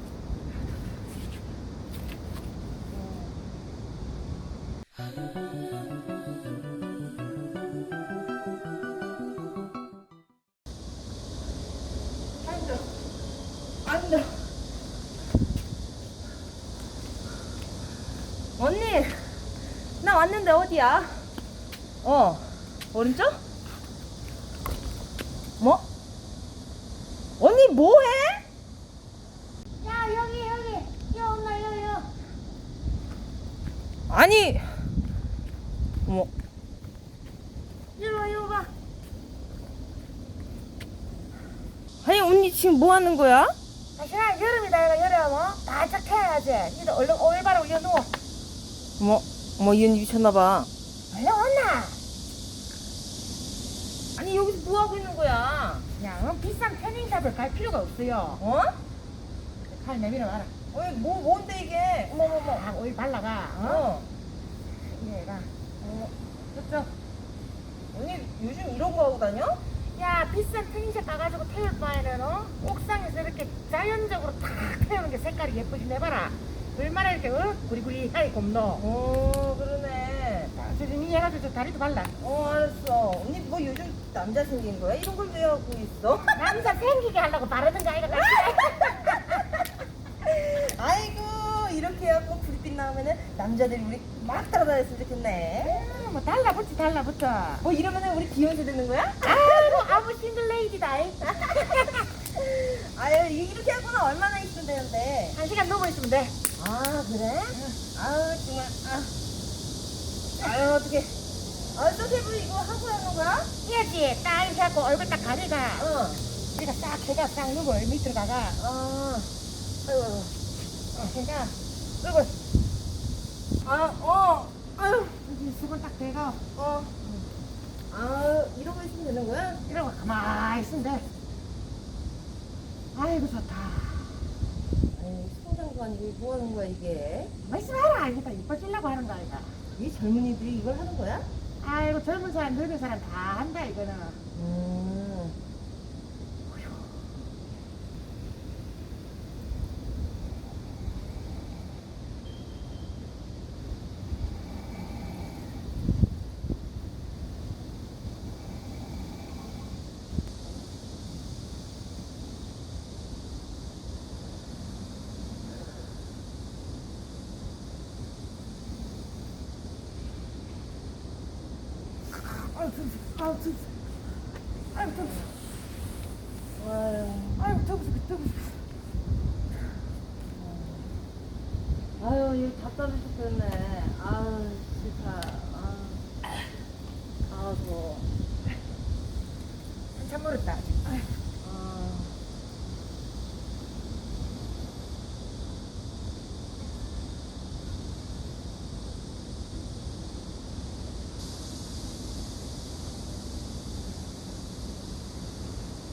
앉아. 앉아. 언니, 나 왔는데 어디야? 어, 오른쪽? 뭐? 언니 뭐해? 야 여기 여기 여 엄마 여여 아니, 어머, 이리 와 이리 와 아니 언니 지금 뭐 하는 거야? 아시나 여름이다 이거 여름 어? 바짝 태야지 니도 얼른 올바로 이어 누워 뭐, 뭐 이언니 미쳤나봐. 얼른 온나 아니 여기서 뭐 하고 있는 거야? 야 어? 비싼 태닝샵을 갈 필요가 없어요 어? 칼 내밀어 봐라 왜, 뭐, 뭔데 이게? 어머머머 아 오일 발라가 어? 어. 이래가 어, 그쵸? 언니 요즘 이런 거 하고 다녀? 야 비싼 태닝샵 가가지고 태울 바에는 어? 옥상에서 이렇게 자연적으로 탁 태우는 게 색깔이 예쁘지 내봐라 얼마나 이렇게 어? 구리구리하게 곱노 어, 그러네. 자, 저좀 해가지고 저 다리도 발라 어, 알았어. 언니 뭐 요즘 남자 생긴 거야? 이런 걸 왜 하고 있어? 남자 생기게 하려고 바르든가 이거 아이고, 이렇게 해갖고 불빛 나오면은 남자들이 우리 막 따라다녔으면 좋겠네. 뭐 달라붙지 달라붙어 뭐 이러면은 우리 비욘세 되는 거야? 아 이고 아무 싱글 레이디다 이. 아유, 이렇게 하고는 얼마나 있으면 되는데. 한 시간 넘어 있으면 돼 아, 그래? 아우, 정말, 아. 아유, 어떡해. 아, 서태부 이거 하고 하는 거야? 해야지 딱 이렇게 하고 얼굴 딱 가리가 어. 우리가 싹 해가 싹 누워 밑으로 가가 아, 아이고, 아이고. 어, 해가 아이고. 아, 어, 아유, 여기 수건 딱 대가 어. 아, 이러고 있으면 되는 거야? 이러고 가만히 있으면 돼 아이고 좋다 아니, 성장도 아니고 뭐 하는 거야, 이게? 말씀 하라 이게 다 이뻐지려고 하는 거 아이가 이 젊은이들이 이걸 하는 거야? 아이고 젊은 사람 늙은 사람 다 한다 이거는 음. 아유 좀 아유 좀 아유 좀 아유, 아유. 아유, 이거 답답해 죽겠네. 아유, 진짜. 아, 아, 더워. 한참 멀었다 아유. 아.